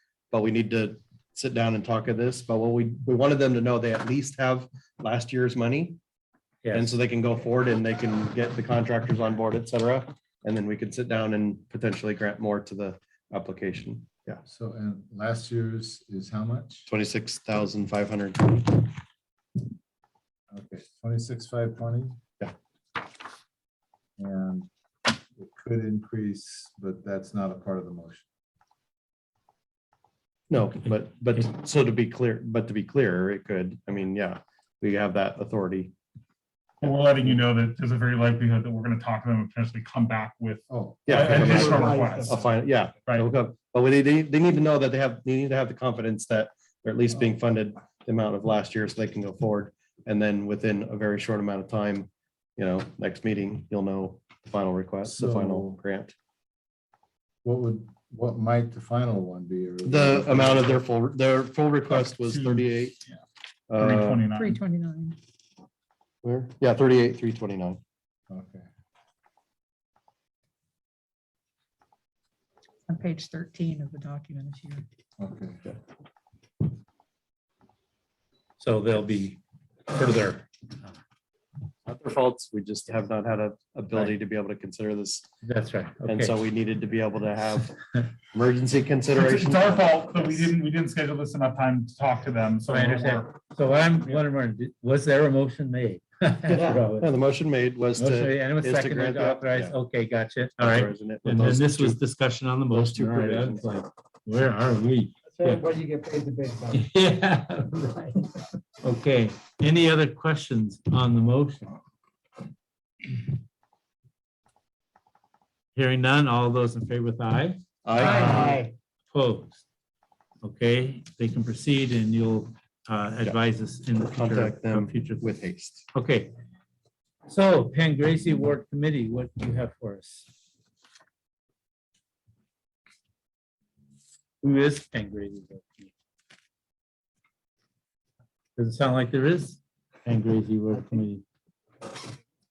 But we need to sit down and talk of this, but what we, we wanted them to know they at least have last year's money. And Yes, so they can go forward and they can get the contractors on board, et cetera. And then we can sit down and potentially grant more to the application. Yeah, So, and last year's is how much? twenty-six thousand five hundred. Okay, twenty-six, five twenty? Yeah. And it could increase, but that's not a part of the motion. No, but, but so to be clear, but to be clear, it could, I mean, yeah, we have that authority. But We're letting you know that there's a very likelihood that we're going to talk to them and potentially come back with Oh, Yeah. Uh, come an back. additional Right. request. A final, yeah, Right. it'll go. but we- they, they, they need to know that they have, they need to have the confidence that they're at least being funded the amount of last year so they can go forward. And then within a very short amount of time, you know, next meeting, you'll know the final request, the final So- grant. what would, what might the final one be? or- The amount of their full, their full request was Two, thirty-eight. yeah, uh, 329. Three twenty-nine. Where? Yeah, thirty-eight, three twenty-nine. Okay, On page thirteen of the document this year. okay. so there'll be further. Not their faults, we just have not had a ability to be able to consider this. That's right. And Okay. so we needed to be able to have emergency It's consideration. it's our fault that we didn't, we didn't schedule this enough time to talk to them. So I understand. So I'm wondering, Martin, did- was there a motion made? Yeah, Motion the motion made was to. made, And it was is to grant seconded, the- authorized, yeah. okay, gotcha, all right. authorizing it with And then those this was two- discussion on the those motion, two all right, I provisions. was like, where are we? So everybody you get paid the big bucks. Yeah, right. Okay, any other questions on the motion? Hearing none, all those in favor with aye? Aye. Opposed? Okay, they can proceed and you'll uh, advise us in the future, Contact them on future with haste. Okay. So Pan Gracie Ward Committee, what do you have for us? Who is Pan Gracie? Ward Committee? Doesn't sound like there is Pan Gracie Ward Committee.